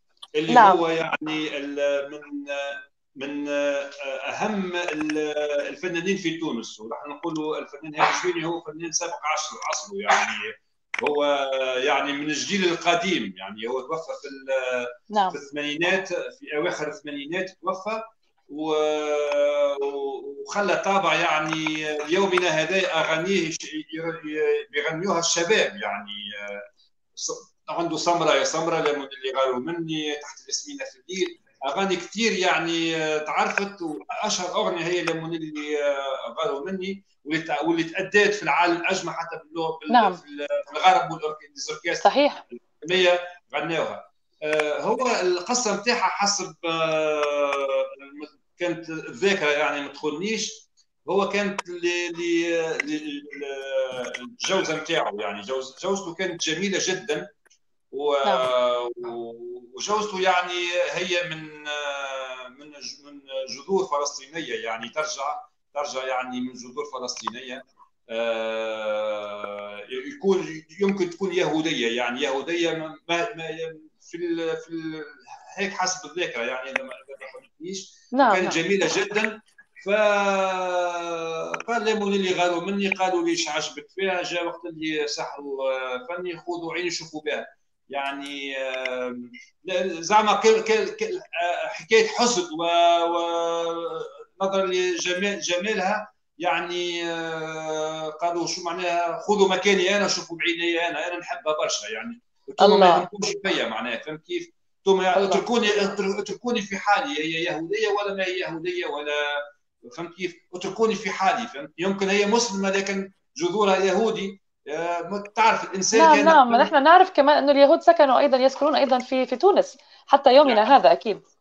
اللي نعم. هو يعني من من آه، أهم الفنانين في تونس. ونحن نقول الفنان هاني الشويني هو فنان سابق عصره عصره يعني. هو يعني من الجيل القديم يعني. هو توفى في نعم. في الثمانينات في أواخر الثمانينات توفى. وخلى طابع يعني يومنا هذا أغانيه بيغنيوها الشباب يعني. آه، عنده سمرة يا سمرة اللي غاروا مني تحت الاسمينه في الليل أغاني كثير يعني آه، تعرفت وأشهر أغنية هي لمون اللي غاروا مني واللي تادت في العالم اجمع حتى نعم. في الغرب والاوركسترا صحيح غناوها آه، هو القصة نتاعها حسب آه، كانت الذاكره يعني ما تخونيش هو كانت الجوزة نتاعو يعني جوزته كانت جميلة جدا و... نعم. وجوزته يعني هي من من من جذور فلسطينية يعني ترجع ترجع يعني من جذور فلسطينية. آه، يكون يمكن تكون يهودية يعني يهودية ما في ال في ال هيك حسب الذاكرة يعني إذا ما فهمتنيش. نعم كانت نعم. جميلة جدا. فقال لي اللي غاروا مني قالوا لي إيش عجبك فيها جاء وقت اللي سحروا آه، فني خذوا عيني شوفوا بها. يعني زعما حكايه حسد ونظرا لجمال جمالها يعني آه، قالوا شو معناها خذوا مكاني أنا شوفوا بعيني أنا أنا نحبها برشا يعني أنتم ما يهمكمش فيا معناها فهمت كيف؟ أنتم اتركوني اتركوني في حالي هي يهودية ولا ما هي يهودية ولا فهمت كيف؟ اتركوني في حالي فهمت يمكن هي مسلمة لكن جذورها يهودي تعرف الإنسان نعم نعم. نحن نعرف كمان انه اليهود سكنوا أيضا يسكنون أيضا في في تونس حتى يومنا يعني هذا أكيد.